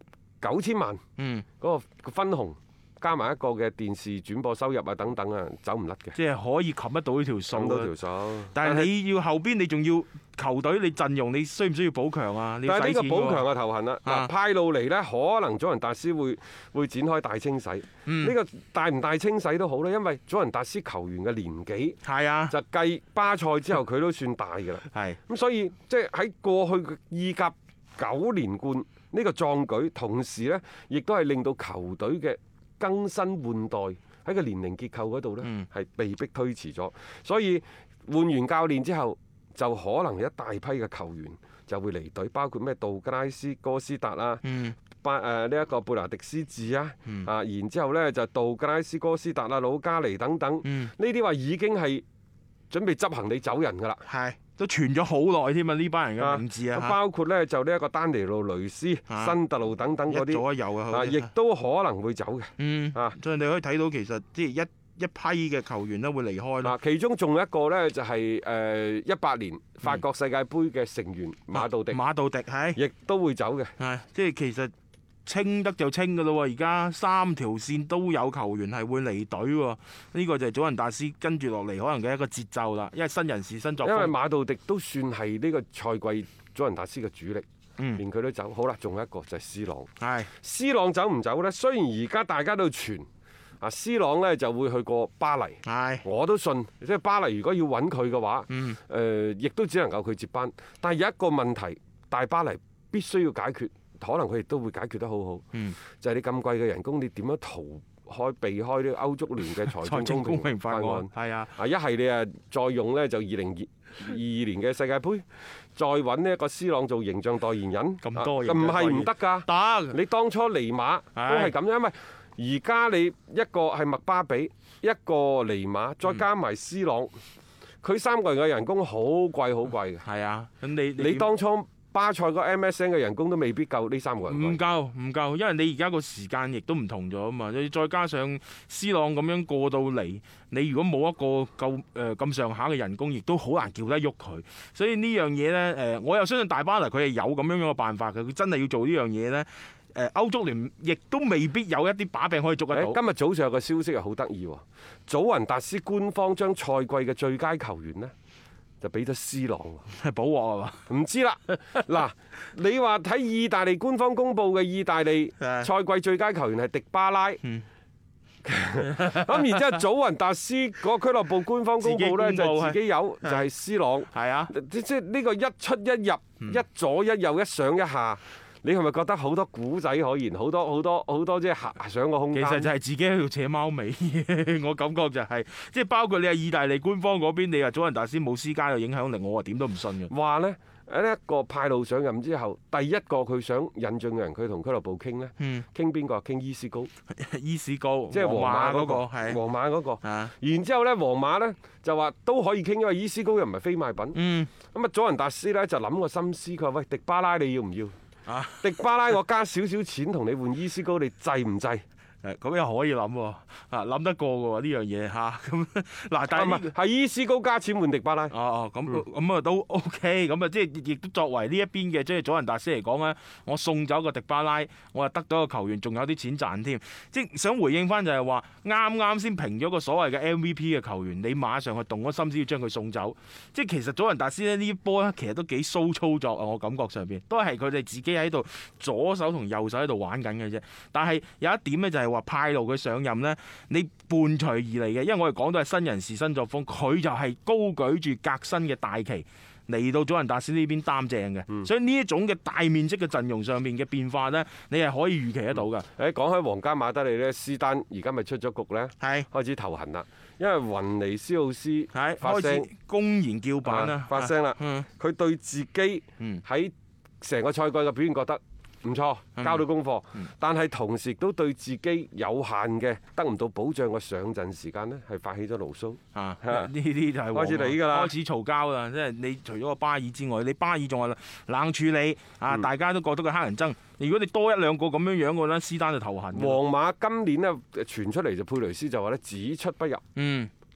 九千萬嗯，嗰個分紅，加埋一個嘅電視轉播收入啊等等啊，走唔甩嘅，即係可以冚得到呢條數抌到嘅條數。但係你要後邊，你仲要球隊，你陣容你需唔需要補強啊？你要但係呢使個錢補㗎強喎嘅頭痕啦，嗱啊派路嚟呢，可能祖雲達斯會會展開大清洗。嗯呢個大唔大清洗都好啦，因為祖雲達斯球員嘅年紀係啊，就計巴塞之後佢都算大㗎啦。係咁所以即係喺過去嘅意甲九連冠呢個壯舉，同時呢亦都係令到球隊嘅更新換代喺個年齡結構嗰度呢嗯係被逼推遲咗。所以換完教練之後，就可能有一大批嘅球員就會離隊，包括咩杜格拉斯、哥斯達啊。嗯巴誒呢一個貝拿迪斯治啊，嗯啊然之後呢，就杜格拉斯哥斯達啊、魯加尼等等，呢嗯啲話已經係準備執行你走人㗎啦。係都傳咗好耐添啊！呢班人嘅名字咁啊，包括呢，就呢一個丹尼路雷斯、啊新特路等等嗰一啲，左一右啊，啊好亦似都可能會走嘅。嗯啊，所以你可以睇到其實即係一一批嘅球員都會離開啦。嗱，啊其中仲有一個呢，就係誒一八年法國世界盃嘅成員啊馬杜迪，嗯馬杜迪係亦都會走嘅。係即係其實清得就清㗎咯喎！而家三條線都有球員係會離隊喎，呢個就係祖雲達斯跟住落嚟可能嘅一個節奏啦。因為新人事新作因為風，馬杜迪都算係呢個賽季祖雲達斯嘅主力，嗯連佢都走。好啦，仲有一個就係 C 朗。係 C 朗走唔走呢？雖然而家大家都傳啊，C 朗呢就會去過巴黎，係我都信。即係巴黎如果要揾佢嘅話，嗯誒、亦都只能夠佢接班。但係有一個問題，大巴黎必須要解決，可能佢亦都會解決得好好。嗯就係你咁貴嘅人工，你點樣逃開避開呢個歐足聯嘅財 財政政公平公平法法案？案係啊。啊！一係你啊，再用呢就二零二二年嘅世界盃，再揾呢一個 C 朗做形象代言人，咁多啊形象唔代係啊言唔得㗎。得你當初尼馬都係唉咁樣，因為而家你一個係麥巴比，一個尼馬，再加埋 C 朗，佢三個人嘅人工好貴好貴嘅。係啊，咁你你當初巴塞個 MSN 嘅人工都未必夠呢三個人貴。唔夠唔夠，因為你而家個時間亦都唔同咗啊嘛，你再加上 C 朗咁樣過到嚟，你如果冇一個夠誒咁上下嘅人工，亦都好難叫得喐佢。所以呢樣嘢呢，誒、呃我又相信大巴黎佢係有咁樣樣嘅辦法嘅，佢真係要做呢樣嘢呢，誒、呃歐足聯亦都未必有一啲把柄可以捉得到誒。今日早上有個消息又好得意喎，祖雲達斯官方將賽季嘅最佳球員呢，就俾咗 C 朗喎。係保鑊係啊嘛？唔知啦，嗱，你話睇意大利官方公佈嘅意大利係賽季最佳球員係迪巴拉，咁 嗯然之後祖雲達斯嗰個俱樂部官方公佈呢，自己公就佈啊自己有就係 C 朗，係啊，嗯即即係呢個一出一入、一左一右、一上一下，你係咪覺得好多古仔可言，好多好多好多即係遐想嘅空其間？實就係自己喺度扯貓尾， 我感覺就係、即係包括你係意大利官方嗰邊，你話祖雲達斯冇私家有影響力，我啊點都唔信嘅。話呢，一個派路上任之後，第一個佢想引進嘅人，佢同俱樂部傾呢，嗯，傾邊個啊？傾伊斯高， 伊士高即係皇皇馬嗰個嗰個係皇馬嗰個。啊，然之後呢，皇馬呢就話都可以傾，因為伊斯高又唔係非賣品。嗯咁啊，佐仁達斯呢就諗個心思，佢話：喂，迪巴拉你要唔要？啊， 迪巴拉我加少少錢同你換伊斯高，你制唔制？誒咁又可以諗喎，啊諗得過喎呢樣嘢嚇咁嗱，啊但唔係呢係，係伊斯高加錢換迪巴拉。哦哦，咁咁啊都 OK，咁啊即係亦都作為呢一邊嘅即係佐仁達斯嚟講咧，我送走個迪巴拉，我又啊得到個球員，仲有啲錢賺添。即係想回應翻就係話，啱啱先評咗個所謂嘅 MVP 嘅球員，你馬上去動咗心思要將佢送走。即係其實佐仁達斯咧呢一波咧，其實都幾騷操作啊！我感覺上邊都係佢哋自己喺度左手同右手喺度玩緊嘅啫。但係有一點咧就係話派路佢上任咧。你伴隨而嚟嘅，因為我哋講到係新人事新作風，佢就係高舉住革新嘅大旗嚟到祖雲達斯呢邊擔正嘅，嗯所以呢一種嘅大面積嘅陣容上面嘅變化呢，你係可以預期得到嘅。誒講開皇家馬德里呢，斯丹而家咪出咗局呢，係開始頭痕啦，因為雲尼斯奧斯係發開聲始公然叫板啦啊，發聲啦，嗯佢對自己嗯喺成個賽季嘅表現覺得唔錯，嗯交到功課，但係同時亦都對自己有限嘅得唔到保障嘅上陣時間呢，係發起咗牢騷。啊！嚇呢啲就係嗯開始黃嚟㗎啦開始嘈交啦，即係你除咗個巴爾之外，你巴爾仲係冷處理啊，嗯大家都覺得佢黑人憎。如果你多一兩個咁樣樣嘅咧，斯丹就頭痕㗎啦。皇馬今年呢，傳出嚟就佩雷斯就話呢，只出不入，嗯，